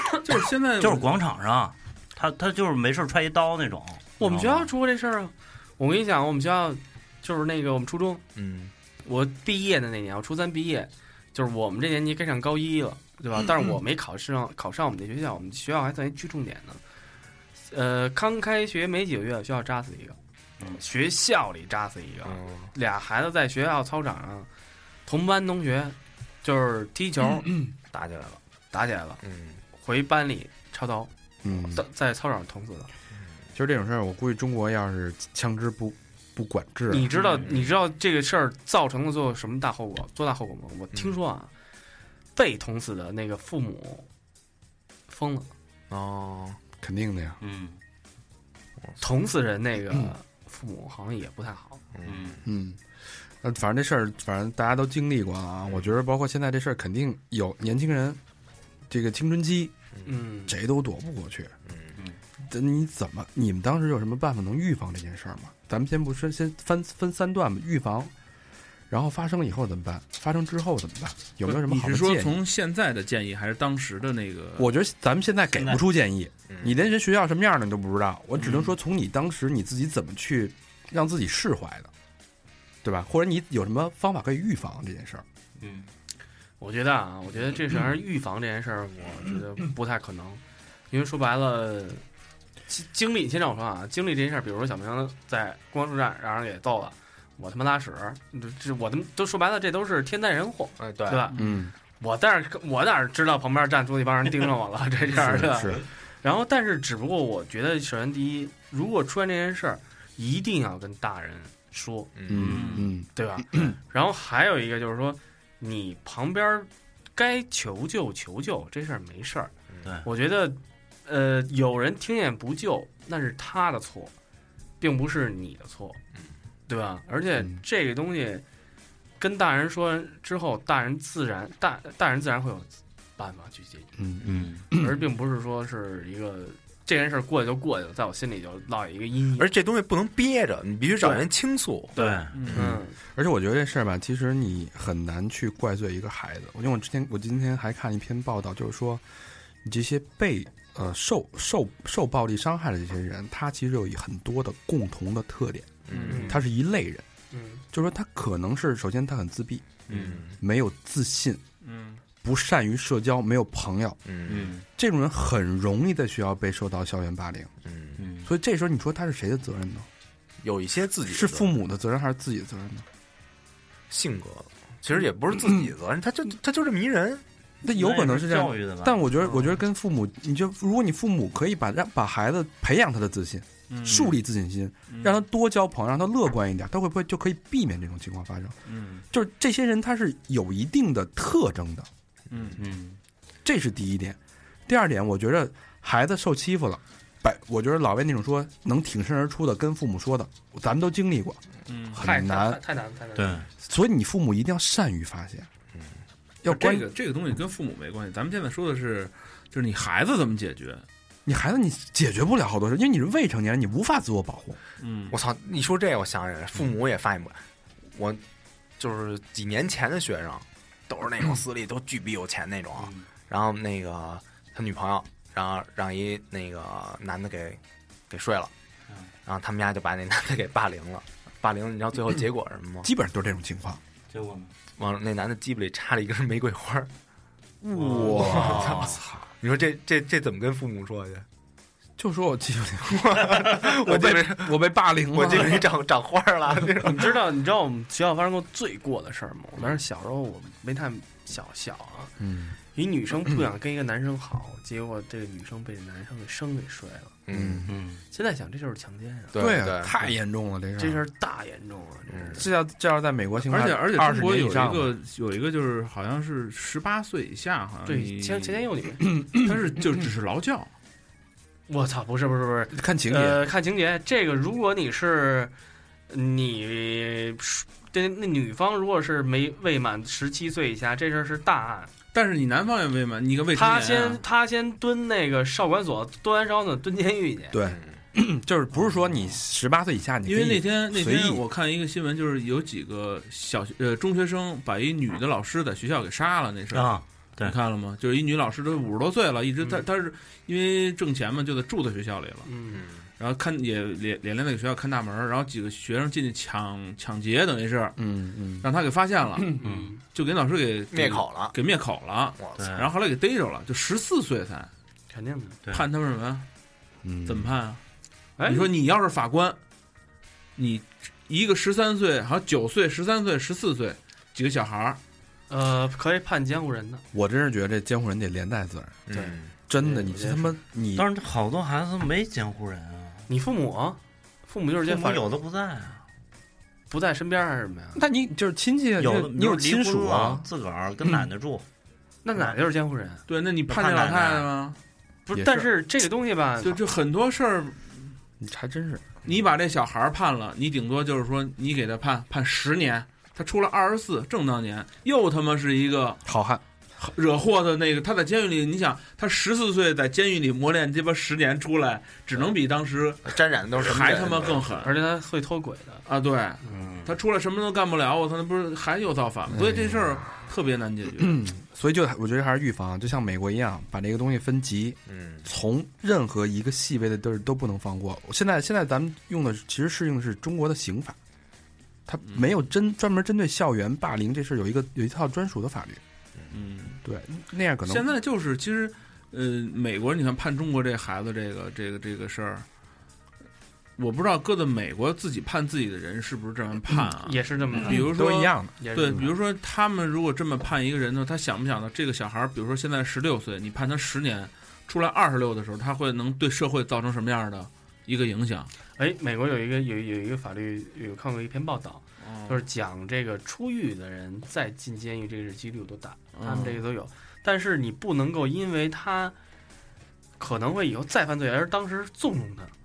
就是现嗯在就是广场上，他他就是没事儿揣一刀那种。我们你学知道校吗出过这事儿啊，我跟你讲，我们学校就是那个我们初中，嗯我毕业的那年，我初三毕业，就是我们这年级该上高一了，对吧？但是我没考上，考上我们这学校，我们学校还算一居重点呢。呃，刚开学没几个月，学校扎死一个，学校里扎死一个，嗯俩孩子在学校操场上，同班同学就是踢球、打起来了。打起来了，嗯回班里抄刀，嗯，在在操场上捅死的。就是这种事儿，我估计中国要是枪支不不管制，你知道嗯你知道这个事儿造成了最后什么大后果？多大后果吗？我嗯听说啊，被捅死的那个父母疯了，哦，肯定的呀。嗯捅死人那个嗯父母好像也不太好。嗯嗯，呃，反正这事儿，反正大家都经历过啊。我觉得，包括现在这事儿，肯定有年轻人，这个青春期嗯，谁都躲不过去。嗯这你怎么？你们当时有什么办法能预防这件事儿吗？咱们先不说，先分分三段吧，预防，然后发生了以后怎么办？发生之后怎么办？有没有什么你好的是说建议？从现在的建议还是当时的那个？我觉得咱们现在给不出建议，嗯你连人学校什么样的你都不知道。我嗯只能说，从你当时你自己怎么去让自己释怀的，对吧？或者你有什么方法可以预防这件事儿？嗯我觉得啊，我觉得这事儿预防这件事儿，我觉得嗯不太可能，因为说白了。经经历，先让我说啊，经历这件事儿，比如说小明在光速站让人给揍了，我他妈拉屎，这这我他妈都说白了，这都是天灾人祸，哎对对吧？嗯，我哪我哪知道旁边站出一帮人盯着我了这事儿是吧是，然后，但是只不过我觉得，首先第一，如果出现这件事儿，一定要跟大人说，嗯嗯对吧？然后还有一个就是说，你旁边该求救求救，这事儿没事儿。对我觉得，呃，有人听见不救，那是他的错，并不是你的错，对吧？而且嗯这个东西跟大人说之后，大人自然大大人自然会有办法去解 决。嗯嗯，嗯，而并不是说是一个这件事儿过去就过去了，在我心里就落一个阴影。而这东西不能憋着，你必须找人倾诉。对，嗯而且我觉得这事儿吧，其实你很难去怪罪一个孩子。因为我之前我今天还看一篇报道，就是说你这些被呃受受受暴力伤害的这些人，他其实有很多的共同的特点，嗯他是一类人，嗯就是说他可能是首先他很自闭，嗯没有自信，嗯不善于社交，没有朋友，嗯嗯这种人很容易在学校被受到校园霸凌，嗯，嗯，所以这时候你说他是谁的责任呢？有一些自己的是父母的责任还是自己的责任呢？性格，其实也不是自 己的责任，他就他就这么一人，那有可能是这样教，育的吧？但我觉嗯得，我觉得跟父母，你就如果你父母可以把让把孩子培养他的自信，嗯树立自信心，嗯让他多交朋友，让他乐观一点，他会不会就可以避免这种情况发生？嗯就是这些人他是有一定的特征的，嗯嗯这是第一点。第二点，我觉得孩子受欺负了，百，我觉得老魏那种说能挺身而出的，跟父母说的，咱们都经历过，嗯太很难太太难了太难了。对，所以你父母一定要善于发现，要关嗯这个这个东西跟父母没关系，咱们现在说的是，就是你孩子怎么解决？你孩子你解决不了好多事，因为你是未成年人，你无法自我保护。嗯我操！你说这，我想起来，父母也发现不了。我就是几年前的学生，都是那种私立，都巨逼有钱那种。然后那个他女朋友，然后让一那个男的给给睡了，然后他们家就把那男的给霸凌了。霸凌，你知道最后结果是什么 吗？基本上都是这种情况。结果呢？往那男的鸡巴里插了一根玫瑰花儿。哦啊哇，你说这这这怎么跟父母说去？就说我欺负我这边你，我被霸凌了。我这边长长花儿了，这种 你知道你知道我们学校发生过最过的事儿吗？我当时小时候我没太小小啊，嗯一女生不想跟一个男生好，结果这个女生被这男生给生给摔了。嗯，嗯，现在想这就是强奸啊，对啊，太严重了这事儿。这事儿大严重啊，这嗯是。这要这要是在美国刑法，而且而且二中十国年有以一上个有一个就是好像是十八岁以下，好像对，你前前年幼女，他是就只是劳教，我操，不是不是不是，看情节，呃，看情节，这个如果你是你这那女方如果是没未满十七岁以下，这事儿是大案。但是你男方也未满，你个未成年啊他先他先蹲那个少管所，蹲完少管所蹲监狱去。对，嗯就是不是说你十八岁以下你可以因为那天那随天意我看一个新闻，就是有几个小学呃中学生把一女的老师在学校给杀了，那事儿、啊，对你看了吗？就是一女老师都五十多岁了，一直嗯她她是因为挣钱嘛，就在住在学校里了，嗯，然后看也连连连那个学校看大门儿，然后几个学生进去抢抢劫，等于是嗯嗯，让他给发现了，嗯就给老师给给灭口了。给灭口了，我对操！，嗯然后后来给逮着了，就十四岁才肯定的。对判他们什么呀？嗯怎么判啊？哎，你说你要是法官，你一个十三岁，好像九岁、十三岁、十四岁几个小孩儿，呃，可以判监护人的，我真是觉得这监护人得连带责任，对，真的，对你我这也他妈你但是好多孩子没监护人啊，你父母啊，父母就是父这母法有的不在啊，不在身边还是什么呀？那你就是亲戚啊，有你的有你有比如亲离婚属了啊，自个儿跟奶奶住，那哪就是监护人？对，那你判那老太太吗？不也是但是这个东西吧，就就很多事儿，你还真是你把这小孩儿判了，你顶多就是说你给他判判十年，他出来二十四正当年，又他妈是一个好汉，惹祸的那个，他在监狱里，你想他十四岁在监狱里磨练鸡巴十年出来，只能比当时沾染的都是什么还人嗯他妈更狠而且他会脱轨的。啊！对嗯，他出来什么都干不了，我操，那不是还又造反吗？所以这事儿特别难解决。所以就我觉得还是预防，就像美国一样，把这个东西分级，嗯从任何一个细微的地儿都不能放过。现在现在咱们用的是其实适应的是中国的刑法，它没有针专门针对校园霸凌这事儿有一个有一套专属的法律。嗯。对，那样可能现在就是其实，呃，美国你看判中国这孩子这个这个这个事儿，我不知道搁在美国自己判自己的人是不是这么判啊？也是这么的，比如嗯都说一，样的。也是对，这么比如说他们如果这么判一个人呢，他想不想到这个小孩儿，比如说现在十六岁，你判他十年，出来二十六的时候，他会能对社会造成什么样的一个影响？哎，美国有一个有有一个法律有看过一篇报道，就就是是讲这个出狱的人再进监狱这个几率有多大，他嗯们这个都有。但是你不能够因为他可能会以后再犯罪，而当时纵容他。